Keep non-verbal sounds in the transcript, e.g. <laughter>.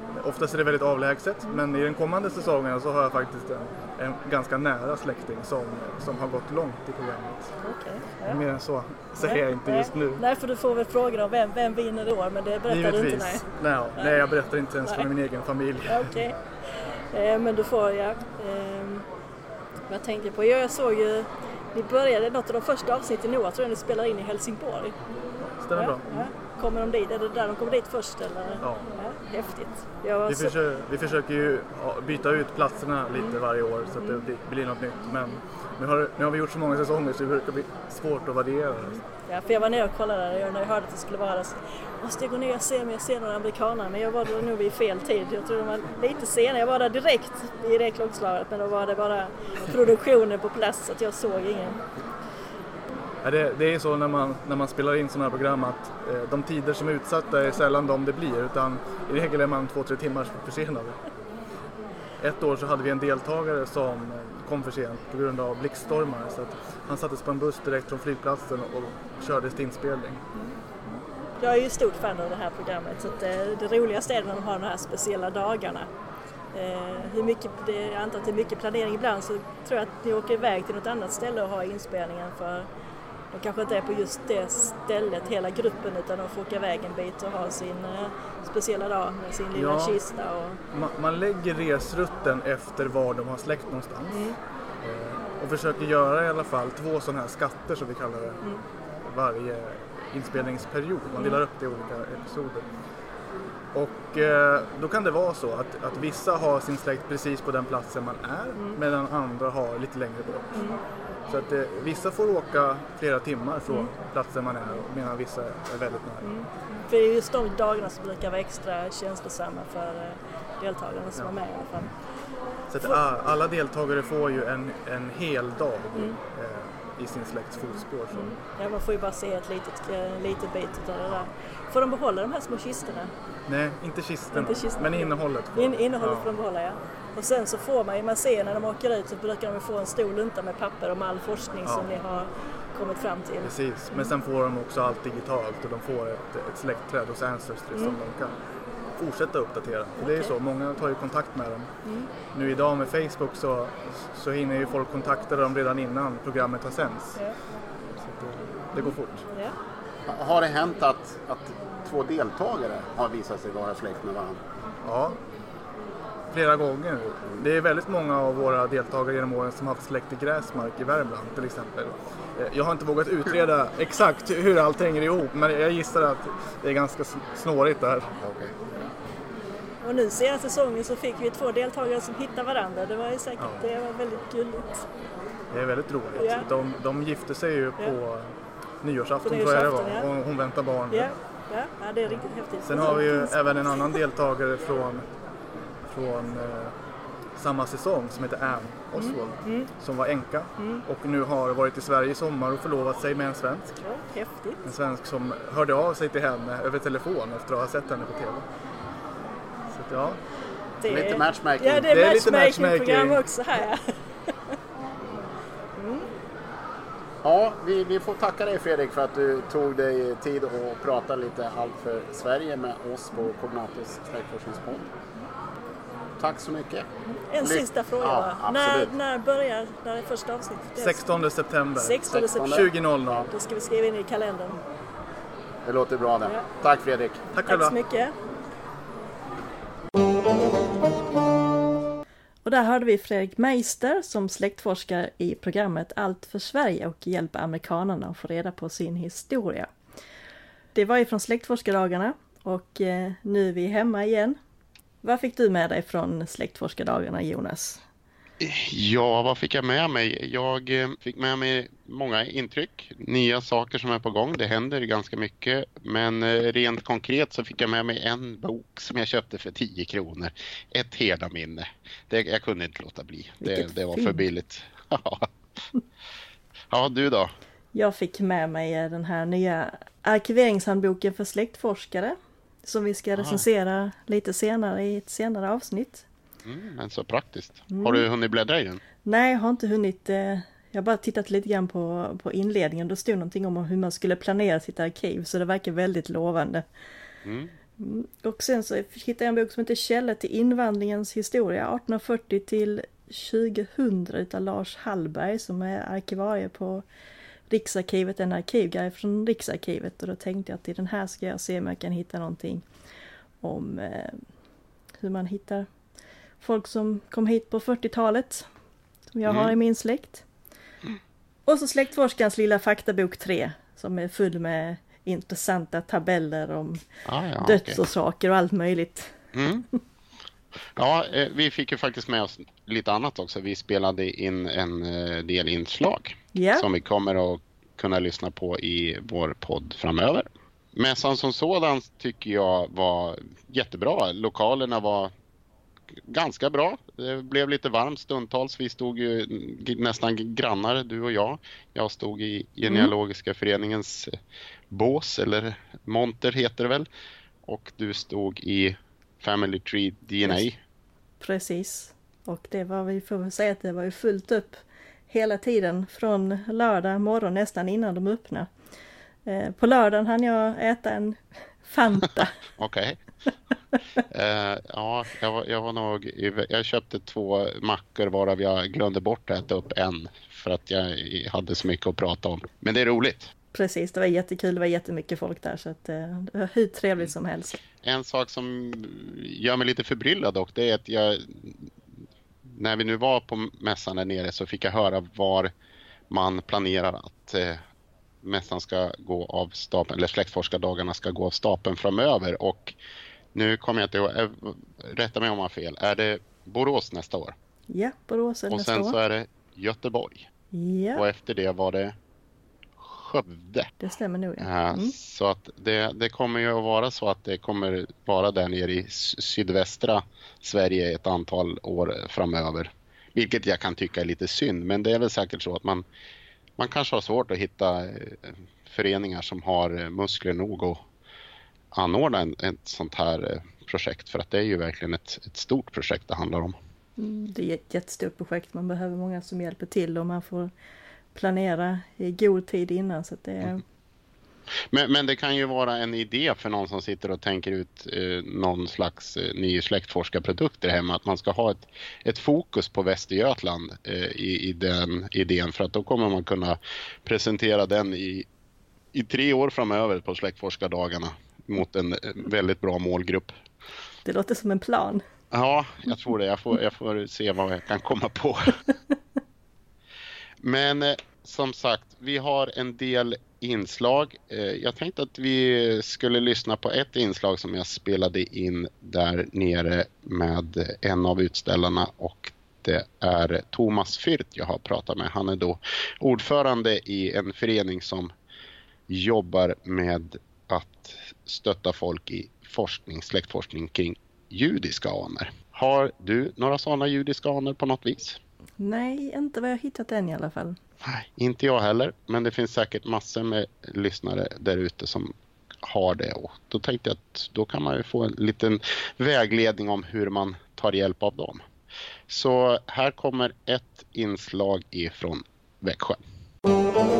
Oftast är det väldigt avlägset men i den kommande säsongen så har jag faktiskt en, en ganska nära släkting som, som har gått långt i programmet. Okej, ja. Mer än så säger jag inte just nu. Nej, för du får väl fråga om vem, vem vinner i år, men det berättar du inte. Nej. Givetvis. Nej, nej, jag berättar inte ens för Nej. min egen familj. Okej. Eh, men du får, ja. Eh, jag på? Ja, jag såg ju Ni började något av de första avsnitten år, tror jag ni spelar in i Helsingborg. Stämmer bra. Ja, Kommer de dit? Är det där de kommer dit först eller? Ja. Häftigt. Vi, så- försöker, vi försöker ju byta ut platserna lite Mm. varje år så att det blir, blir något nytt. Men nu har, nu har vi gjort så många säsonger så det brukar bli svårt att variera. Ja, för jag var nere och kollade när jag hörde att det skulle vara där så måste jag gå ner och se om jag ser några amerikanare. Men jag var där nog vid fel tid. Jag tror de var lite sena. Jag var där direkt i det klockslaget men då var det bara produktionen på plats så att jag såg ingen. Det, det är så när man, när man spelar in sådana här program att eh, de tider som är utsatta är sällan de det blir utan i regel är man två, tre timmar försenad. Ett år så hade vi en deltagare som eh, kom för sent på grund av blixtstormar så att han sattes på en buss direkt från flygplatsen och kördes till inspelning. Jag är ju stort fan av det här programmet så att det, det roligaste är när de har de här speciella dagarna. Eh, hur mycket, det, jag antar att det är mycket planering ibland så tror jag att ni åker iväg till något annat ställe och har inspelningen för de kanske inte är på just det stället hela gruppen utan de får åka iväg en bit och ha sin eh, speciella dag med sin lilla Ja. kista. Och, Man, man lägger resrutten efter var de har släkt någonstans. Eh, och försöker göra i alla fall två sådana här skatter som vi kallar det varje inspelningsperiod. Man delar upp det i olika episoder. Och eh, då kan det vara så att, att vissa har sin släkt precis på den platsen man är medan andra har lite längre bort. Så att eh, vissa får åka flera timmar från platsen man är medan vissa är väldigt nära. för det är just de dagarna som brukar vara extra känslosamma för eh, deltagarna som är med i alla fall. Så att a- alla deltagare får ju en, en hel dag eh, i sin släkts fotspår. Så. Ja, man får ju bara se ett litet, eh, litet bit av det där. Får de behålla de här små kistorna? Nej, inte kistorna, Inte kistorna. men innehållet. får In, innehållet Ja. får de behålla ja. Och sen så får man ju, man ser när de åker ut så brukar de få en stor lunta med papper om all forskning Ja. som ni har kommit fram till. Precis, men sen får de också allt digitalt och de får ett, ett släktträd hos Ancestry som de kan fortsätta uppdatera. För det är ju så, många tar ju kontakt med dem. Nu idag med Facebook så, så hinner ju folk kontakta dem redan innan programmet har sänds. Ja. Så det, det går fort. Ja. Har det hänt att, att två deltagare har visat sig vara släkt med varandra? Ja, flera gånger. Det är väldigt många av våra deltagare genom åren som har haft släkt i Gräsmark i Värmland till exempel. Eh, Jag har inte vågat utreda exakt hur allt hänger ihop men jag gissar att det är ganska sn- snårigt där. Och nu senaste säsongen så fick vi två deltagare som hittade varandra. Det var ju säkert, Ja. det var väldigt gulligt. Det är väldigt roligt. Ja. De, de gifte sig ju på nyårsafton På tror jag det var nyårsafton, ja. hon väntar barn. Ja, ja, ja det är riktigt häftigt. Sen har vi ju även en annan <laughs> deltagare från, från eh, samma säsong som heter Anne Oswald som var änka och nu har varit i Sverige i sommar och förlovat sig med en svensk. Ja, häftigt. En svensk som hörde av sig till henne över telefon efter att ha sett henne på TV. Så att, ja, Det Lite matchmaking. Ja, det är, Det är lite matchmaking-program matchmaking. också här. <laughs> Ja, vi, vi får tacka dig Fredrik för att du tog dig tid att prata lite allt för Sverige med oss på Cognatus släktforskningspodd. Tack så mycket. En Lyck- sista fråga Ja. När, när börjar, när är första avsnittet? Det är 16 september 16 september. 20.00. Då ska vi skriva in i kalendern. Det låter bra det. Ja. Tack Fredrik. Tack Tack så mycket. Och där hörde vi Fredrik Meister som släktforskar i programmet Allt för Sverige och hjälper amerikanerna att få reda på sin historia. Det var ju från släktforskardagarna och eh, nu är vi hemma igen. Vad fick du med dig från släktforskardagarna Jonas? Ja, vad fick jag med mig? Jag eh, fick med mig många intryck, nya saker som är på gång. Det händer ganska mycket, men eh, rent konkret så fick jag med mig en bok som jag köpte för 10 kronor. Ett herdaminne. Det, jag kunde inte låta bli. Det, det var för billigt. <laughs> ja, du då? Jag fick med mig den här nya arkiveringshandboken för släktforskare som vi ska recensera lite senare i ett senare avsnitt. Mm, men så praktiskt. Har du hunnit bläddra i den? Nej, jag har inte hunnit. eh, Jag har bara tittat lite grann på, på inledningen. Då stod någonting om hur man skulle planera sitt arkiv så det verkar väldigt lovande. Mm. Mm, Och sen så hittade jag en bok som heter Källor till invandringens historia 1840 till 2000 utav Lars Hallberg som är arkivarie på Riksarkivet, en arkivguide från Riksarkivet och då tänkte jag att i den här ska jag se om jag kan hitta någonting om eh, hur man hittar folk som kom hit på 40-talet som jag har i min släkt. Och så Släktforskarens lilla faktabok 3 som är full med intressanta tabeller om Ah, ja, dödsorsaker och allt möjligt. Mm. <laughs> Ja, eh, vi fick ju faktiskt med oss lite annat också. Vi spelade in en eh, del inslag Ja, som vi kommer att kunna lyssna på i vår podd framöver. Mässan som sådan tycker jag var jättebra. Lokalerna var ganska bra. Det blev lite varmt stundtals. Vi stod ju nästan grannar, du och jag. Jag stod i Genealogiska föreningens bås, eller monter heter det väl. Och du stod i Family Tree DNA. Precis. Och det var, vi får väl säga att det var ju fullt upp hela tiden från lördag morgon nästan innan de öppnade. Eh, På lördagen hann jag äta en Fanta. <laughs> Okej. Eh, ja, jag var, jag var nog... Jag köpte två mackor varav jag glömde bort att äta upp en. För att jag hade så mycket att prata om. Men det är roligt. Precis, det var jättekul. Det var jättemycket folk där så att eh, det var hur trevligt som helst. En sak som gör mig lite förbryllad dock, det är att jag... När vi nu var på mässan där nere så fick jag höra var man planerar att eh, mässan ska gå av stapeln, eller släktforskardagarna ska gå av stapeln framöver. Och nu kommer jag inte ihåg, eh, rätta mig om jag har fel, är det Borås nästa år? Ja, Borås är Och nästa sen så år. är det Göteborg. Ja, Och efter det var det Skövde. det stämmer nog. Ja. Ja, Mm. Så att det, det kommer ju att vara så att det kommer vara där nere i sydvästra Sverige ett antal år framöver. Vilket jag kan tycka är lite synd, men det är väl säkert så att man, man kanske har svårt att hitta eh, föreningar som har eh, muskler nog att anordna en, ett sånt här eh, projekt. För att det är ju verkligen ett, ett stort projekt det handlar om. Mm, Det är ett jättestort projekt. Man behöver många som hjälper till och man får planera i god tid innan. Så att det är, Men, men det kan ju vara en idé för någon som sitter och tänker ut eh, någon slags eh, ny släktforskarprodukt där hemma. Att man ska ha ett, ett fokus på Västergötland eh, i, i den idén. För att då kommer man kunna presentera den i, i tre år framöver på släktforskardagarna mot en eh, väldigt bra målgrupp. det låter som en plan. Ja, jag tror det. Jag får, jag får se vad jag kan komma på. <laughs> Men eh, som sagt, vi har en del inslag. Eh, jag tänkte att vi skulle lyssna på ett inslag som jag spelade in där nere med en av utställarna och det är Thomas Fürth jag har pratat med. Han är då ordförande i en förening som jobbar med att stötta folk i forskning, släktforskning kring judiska anor. Har du några sådana judiska anor på något vis? Nej, inte vad jag hittat än i alla fall. Nej, inte jag heller. Men det finns säkert massor med lyssnare där ute som har det. Och då tänkte jag att då kan man ju få en liten vägledning om hur man tar hjälp av dem. Så här kommer ett inslag ifrån Växjö.